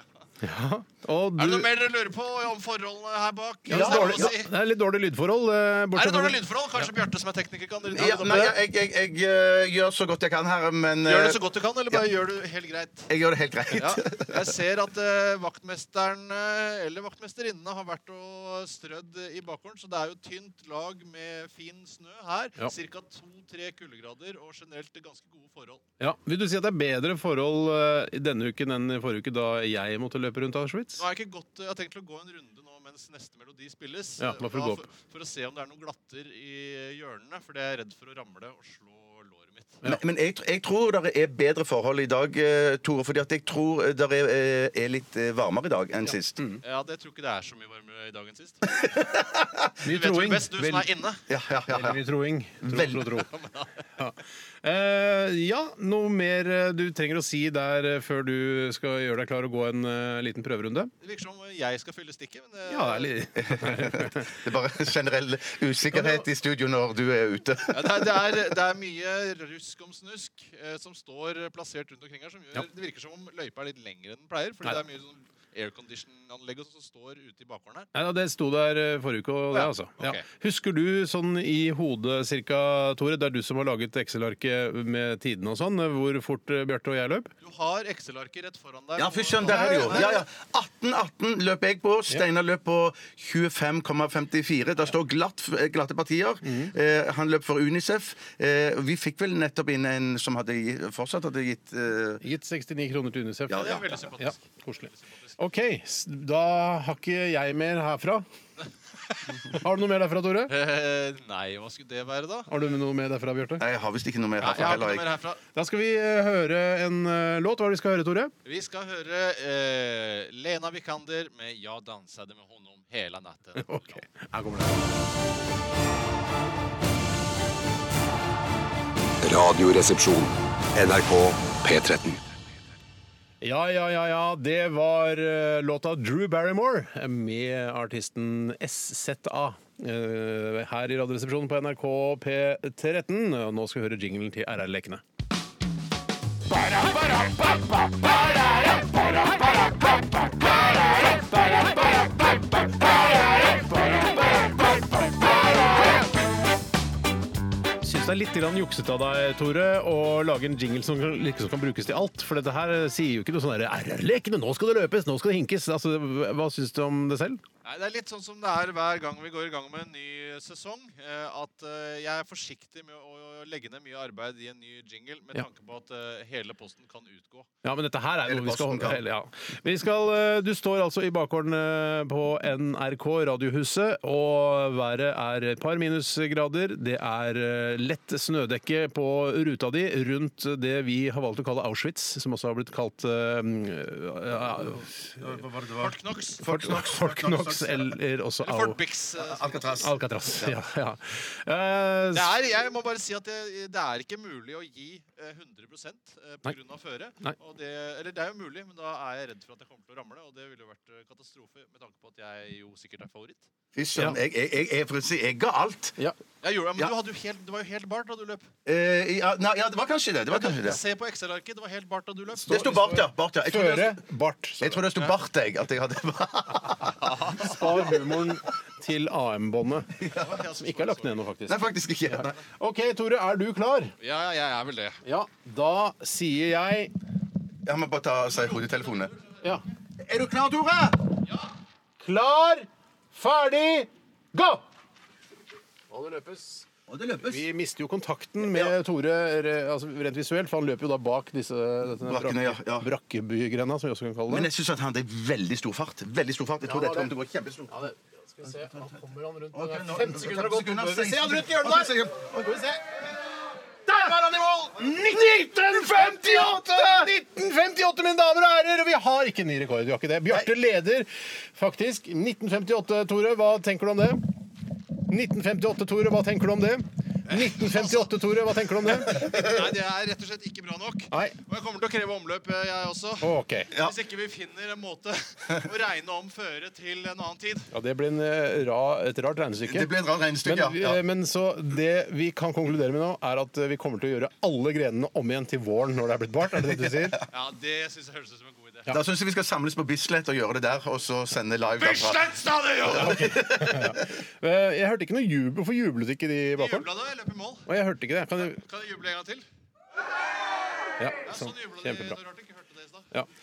Ja. Og du Er det noe mer dere lurer på om forholdene her bak? Ja, Hvis det er lov dårlig, å ja, si. det er litt dårlig lydforhold. eh, bortsett Er det dårlig fra- lydforhold? Kanskje Bjarte som er tekniker kan rydde ja opp i nei, det? jeg, jeg, jeg eh, gjør så godt jeg kan her, men eh, Gjør du så godt du kan, eller bare gjør du helt greit? jeg gjør det helt greit. Ja. Jeg ser at eh, vaktmesteren eh, eller vaktmesterinnene har vært og strødd i bakgården, så det er jo tynt lag med fin snø her. Ja. Cirka to-tre kuldegrader og generelt ganske gode forhold. Ja. Vil du si at det er bedre forhold eh, i denne uken enn i forrige uke, da jeg måtte løpe rundt Auschwitz? Nå har jeg ikke gått, eh, jeg har tenkt å gå en runde nå mens neste melodi spilles. Ja, bare for å gå Da opp. for, for å se om det er noen glatter i hjørnene, for det er jeg redd for å ramle og slå låret mitt. Men, men jeg, tr- jeg tror det er bedre forhold i dag, eh, Tore. fordi at jeg tror det er, eh, er litt eh, varmere i dag enn sist. Mm. Ja, Mm. det tror ikke det er så mye varmere i dag enn sist. Du Mye vet troing. jo best, du som Vel- er inne. Ja, ja, ja, ja. Veldig mye troing. Tro, Vel- tro, tro. Ja. Eh, ja, noe mer eh, du trenger å si der eh, før du skal gjøre deg klar og gå en eh, liten prøverunde? Det virker som om jeg skal fylle stikket, men det, Ja, det er litt... Det er bare generell usikkerhet i studio når du er ute. Ja, det, er, det, er, det er mye rusk om snusk eh, som står plassert rundt omkring her, som gjør det virker som om løypa er litt lengre enn den pleier, fordi Nei. det er mye sånn aircondition-anlegg og sånn som står ute i bakgården her. Nei, da, det sto der eh, forrige uke, og det, Ja, altså. Ja. ok. Husker du sånn i hodet cirka, Tore, det er du som har laget Excel-arket med tidene og sånn, eh, hvor fort eh, Bjarte og jeg løp? Du har Excel-arket rett foran deg. Ja, og- fy søren, der er det jo. Ja, ja. 18-18 løp jeg på. Steinar løp på 25,54. Der står glatt, glatte partier. Mm. Eh, han løp for Unicef. Eh, vi fikk vel nettopp inn en som hadde gi- fortsatt hadde gitt eh, Gitt 69 kroner til UNICEF. Det er veldig Ja, sympatisk. koselig. OK, s- da har ikke jeg mer herfra. Har du noe mer derfra, Tore? Eh, nei, hva skulle det være, da? Har du noe mer derfra, Bjarte? Nei, jeg har visst ikke noe mer Nei, jeg herfra har heller. ikke noe mer Jeg. herfra. Da skal vi eh, høre en eh, låt. Hva er det vi skal høre, Tore? Vi skal høre eh, Lena Vikander med 'Jag dansade med honom hela natten'. Her kommer det. Radioresepsjon. NRK P13. Ja, ja, ja, ja. Det var eh, låta Drew Barrymore med artisten SZA. eh, Her i Radioresepsjonen på NRK P13. Og Nå skal vi høre jinglen til RR-lekene. Syns det er litt grann juksete av deg, Tore, å lage en jingle som kan, liksom kan brukes til alt. For dette her sier jo ikke noe sånn derre RR-lekene, nå skal det løpes, nå skal det hinkes. Altså, hva syns du om det selv? Nei, Det er litt sånn som det er hver gang vi går i gang med en ny sesong. eh, At eh, jeg er forsiktig med å å legge ned mye arbeid i en ny jingle med Ja. tanke på at eh, hele posten kan utgå. Ja, men dette her er noe vi skal Posten, ja. håndtere. Ja. Vi skal, eh, du står altså i bakgården eh, på NRK Radiohuset, og været er et par minusgrader. Det er eh, lett snødekke på ruta di rundt det vi har valgt å kalle Auschwitz, som også har blitt kalt eh, ja, Fort Knox. Fort Knox, Fort Knox eller også Eller Au Fort Bix. eh, som det Alcatraz. Alcatraz. Ja, ja. Eh, Det er, jeg må bare si at det, det er ikke mulig å gi eh, 100 Nei. pga. føre. Nei. Og det, eller det er jo mulig, men da er jeg redd for at jeg kommer til å ramle. Og det ville jo vært eh, katastrofe med tanke på at jeg jo sikkert er favoritt. Fy søren. Jeg, jeg, jeg, jeg, for å si, jeg ga alt. Jeg gjorde, det, men Ja. du, hadde jo helt, det var jo helt bart da du løp. Eh, ja, nei, ja, det var kanskje det. Det var kanskje det. Se på Excel-arket. Det var helt bart da du løp. Det sto bart, ja. Bart, ja. Jeg trodde det- Bart. jeg trodde det sto bart, jeg. At jeg hadde Spar humoren til AM-båndet, Ja, som ikke er lagt ned nå, faktisk. Nei, faktisk ikke. Nei. OK, Tore, er du klar? Ja, ja, jeg er vel det. Ja. Da sier jeg Jeg må bare ta og si hodetelefonene. ja. Er du klar, Tore? Klar, ferdig, gå! Og det løpes. Og det løpes. Vi mister jo kontakten med Tore re- altså rent visuelt, for han løper jo da bak disse dette Brakkene, ja, ja. Brakkebygrenda, som vi også kan kalle Men det. jeg syns han hadde veldig stor fart. Veldig stor fart. Jeg tror Ja, dette det- kommer til å gå kjempestort. Ja, det- skal vi se, han kommer han rundt Ok, nå- 15 sekunder har gått. sekunder, Se se han rundt Ok, hjørnet der! sekunder. Skal vi se. Der var han i mål! 1958! 1958, mine damer og herrer! Og vi har ikke ny rekord. vi har ikke det. Bjarte leder faktisk. 1958, Tore, hva tenker du om det? 1958, Tore, hva tenker du om det? 1958, Tore, hva tenker du om det? Nei, det er rett og slett ikke bra nok. Nei. Og jeg kommer til å kreve omløp, eh, jeg også. OK. Hvis ikke vi finner en måte å regne om føre til en annen tid. Ja, det ble en, eh, ra, et rart regnestykke. Det ble et rart regnestykke, men, ja. eh, Men så det vi kan konkludere med nå, er at eh, vi kommer til å gjøre alle grenene om igjen til våren når det er blitt bart. Er det det du sier? Ja, Det syns jeg høres ut som en god idé. Da syns jeg vi skal samles på Bislett og gjøre det der, og så sende live. derfra. Bislett stadion! Eh, Jeg hørte ikke noe jubel. Hvorfor jublet ikke de bakgården? Jubla da jeg løp i mål. Å, Jeg hørte ikke det. Kan du Kan jeg juble en gang til? Ja, Ja, sånn. sånn jubla de Kjempebra. når Arctic hørte det i stad. Ja.